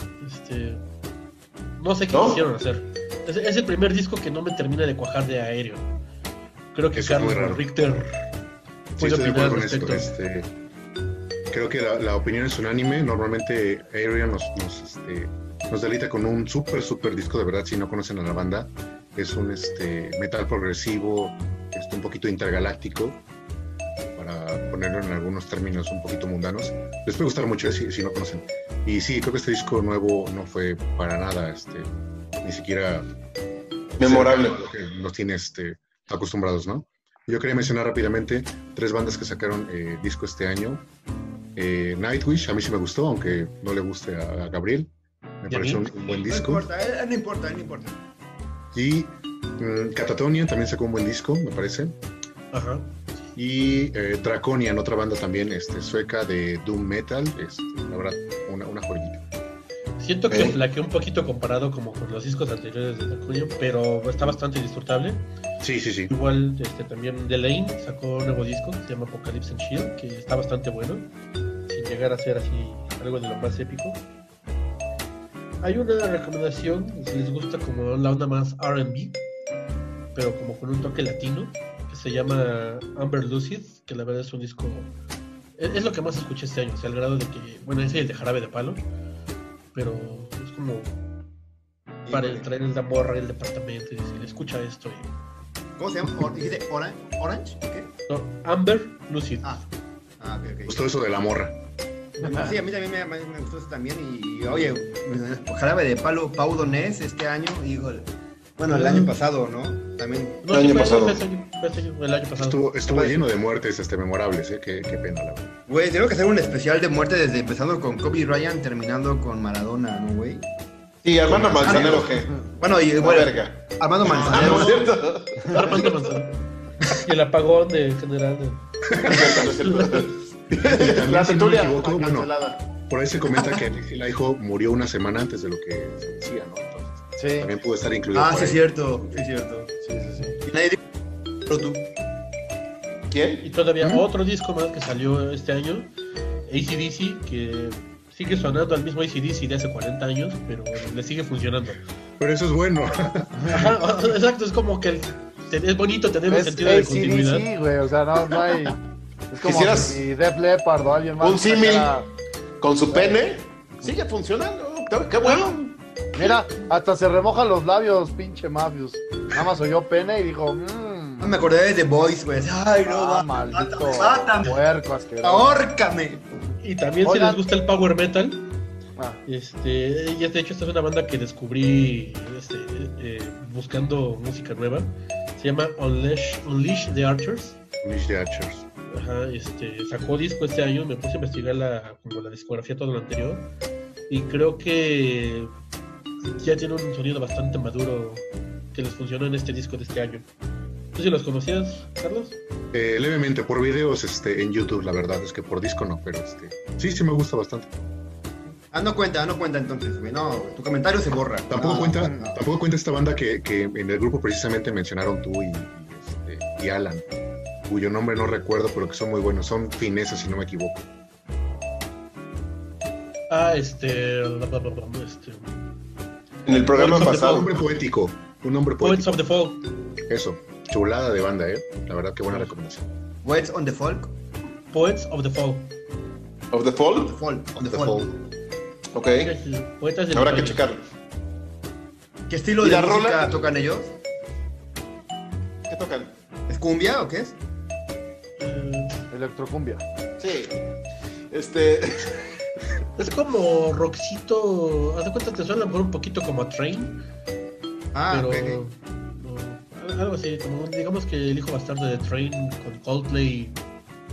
este, no sé qué ¿No? quisieron hacer. Es, es el primer disco que no me termina de cuajar de Aerion. Creo que Eso es muy Carlos raro. Richter Sí, puede estoy de opinar acuerdo al Pues, con esto. respecto. Este, creo que la, la opinión es unánime. Normalmente Arian nos, nos, este, nos delita con un súper, súper disco de verdad. Si no conocen a la banda, es un este, metal progresivo, este, un poquito intergaláctico, para ponerlo en algunos términos un poquito mundanos. Les puede gustar mucho eh, si, si no conocen. Y sí, creo que este disco nuevo no fue para nada, este, ni siquiera Memorable. cercano a lo que nos tiene este, acostumbrados, ¿no? Yo quería mencionar rápidamente tres bandas que sacaron eh, disco este año. Eh, Nightwish, a mí sí me gustó, aunque no le guste a, a Gabriel. Me ¿Y a pareció mí? un, un buen No disco. importa, eh, no importa, no importa. Y mm, Catatonia también sacó un buen disco, me parece. Ajá. Y eh, Draconian, otra banda también este, sueca de Doom Metal. Este, la verdad, una, una joyita. Siento Ok. que flaqueó un poquito comparado como con los discos anteriores de Tacuyo, pero está bastante disfrutable. Sí, sí, sí. Igual este, también Delane sacó un nuevo disco que se llama Apocalypse and Shield, que está bastante bueno, sin llegar a ser así algo de lo más épico. Hay una recomendación, si les gusta como la onda más RB, pero como con un toque latino, que se llama Amber Lucid, que la verdad es un disco... e-, Es, es lo que más escuché este año, o sea, al grado de que... Bueno, ese y el de Jarabe de Palo, pero es como para el traer la morra del departamento y decir, escucha esto y... ¿Cómo se llama? Or- ¿Dijiste Orange? ¿Orange? ¿Qué? No, Amber Lucid. Ah. Ah, ok, ok. Gustó eso de la morra. Sí, a mí también me, me- me gustó eso también. Y, y, oye, jarabe de palo, Pau Donés este año, híjole. Bueno, Mm. el año pasado, ¿no? También. No, El sí, año fue- pasado. fue este año, fue este año, el año pasado. Estuvo, estuvo lleno de muertes este, memorables, ¿eh? Qué, qué pena, la verdad. Güey, tengo que hacer un especial de muerte desde empezando con Kobe Ryan, terminando con Maradona, ¿no, güey? Ah, Sí, Armando Manzanero, que. Bueno, y Una bueno, verga. Armando Ah, no es Manzanero. cierto. Armando Manzanero. Y el apagón de general. de- No es cierto, no es cierto. La si Ah, no me tertulia. equivoco, bueno. cancelada. Por ahí se comenta que Alexi Laiho murió una semana antes de lo que se decía, ¿no? Entonces, Sí, también pudo estar incluido. Ah, por sí, es ahí. cierto, sí, es cierto. sí, sí. sí. Y nadie dijo, pero tú. ¿Quién? Y todavía otro disco más que salió este año, ACDC, que sigue sonando al mismo ACDC de hace 40 años, pero le sigue funcionando. Pero eso es bueno. Ajá, exacto, es como que el- es bonito tener un Es sentido de continuidad. ACDC, güey, o sea, no, no hay... Es como Quisieras si Def Leppard o alguien más... un símil. sacara- Con su pene. Sigue funcionando. Qué- Qué bueno. Mira, hasta se remojan los labios, pinche Mafius. Nada más oyó pene y dijo, mmm... No Ah, me acordé de The Voice, güey. Ay, no, Ah, va, maldito mátame, mátame, puerco asqueroso. ahórcame. Y también si Oigan. les gusta el power metal, Ah, Este, y de hecho esta es una banda que descubrí este, eh, buscando música nueva. Se llama Unleash, Unleash the Archers. Mish de Archers. Ajá, este, sacó disco este año, me puse a investigar la, como la discografía todo lo anterior. Y creo que ya tiene un sonido bastante maduro que les funcionó en este disco de este año. ¿Tú sí los conocías, Carlos? Eh, levemente, por videos este, en YouTube, la verdad es que por disco no, pero este, sí, sí me gusta bastante. Ah, no cuenta, no cuenta entonces, güey. No, tu comentario se borra. Tampoco, No, cuenta, no. tampoco cuenta esta banda que, que en el grupo precisamente mencionaron tú y, y, este, y Alan, cuyo nombre no recuerdo, pero que son muy buenos. Son fineses, si no me equivoco. Ah, este... este En el programa Poets of the Un pasado. nombre poético. Un nombre Poets poético. of the Fall. Eso. Chulada de banda, ¿eh? La verdad, qué buena recomendación. What's on the folk? Poets of the Fall. Of the Fall. Folk, on the The folk. Fall. Ok. Poetas del Habrá que otoño. checarlo. ¿Qué estilo ¿Y de la música rola? tocan ellos? ¿Qué tocan? ¿Es cumbia o qué es? Eh, electrocumbia. Sí. Este. Es como rockcito. Haz de cuenta que suena a lo mejor un poquito como a Train, Ah, pero. ok, ok. no, algo así, como un- digamos que el hijo bastardo de Train con Coldplay,